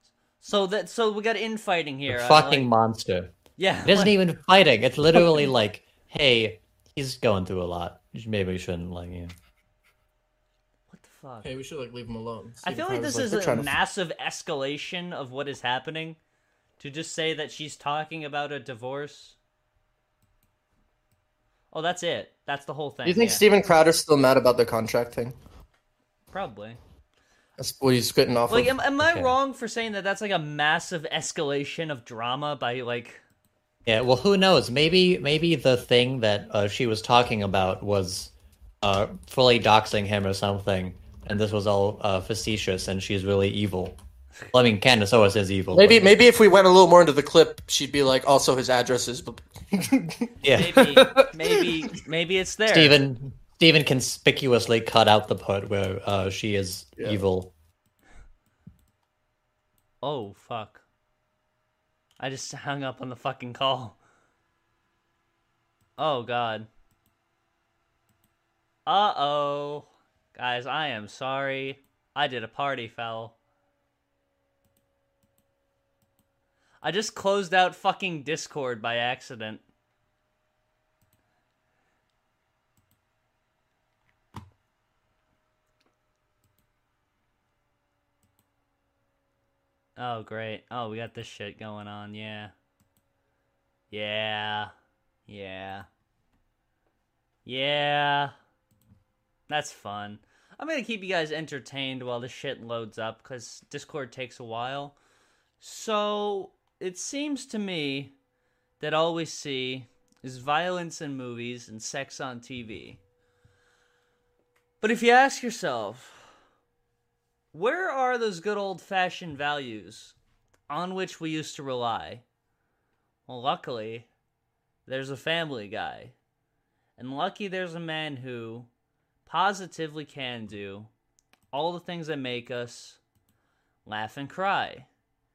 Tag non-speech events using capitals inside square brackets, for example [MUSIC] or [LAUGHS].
So that so we got infighting here. uh, Fucking like- monster. Yeah, It isn't like- even fighting. It's [LAUGHS] literally like, hey, he's going through a lot. Maybe we shouldn't like you. Fuck. Hey, we should like leave him alone. I feel like this is a massive escalation of what is happening. To just say that she's talking about a divorce. Oh, that's it. That's the whole Do thing. you think yeah. Steven Crowder's still mad about the contract thing? Probably. That's what he's getting off. Like, of. am, am I wrong for saying that that's like a massive escalation of drama by like? Yeah, well, who knows? Maybe maybe the thing that uh, she was talking about was uh, fully doxing him or something, and this was all uh, facetious, and she's really evil. Well, I mean, Candace Owens is evil. Maybe maybe if we went a little more into the clip, she'd be like, also his address is. Yeah. [LAUGHS] Maybe, maybe, maybe it's there. Stephen Stephen conspicuously cut out the part where uh, she is evil. Oh fuck! I just hung up on the fucking call. Oh god. Uh oh, guys, I am sorry. I did a party foul. I just closed out fucking Discord by accident. Oh, great. Oh, we got this shit going on. Yeah. Yeah. Yeah. Yeah. That's fun. I'm gonna keep you guys entertained while this shit loads up because Discord takes a while. So it seems to me that all we see is violence in movies and sex on TV. But if you ask yourself, where are those good old fashioned values on which we used to rely? Well, luckily, there's a family guy. And lucky there's a man who positively can do all the things that make us laugh and cry.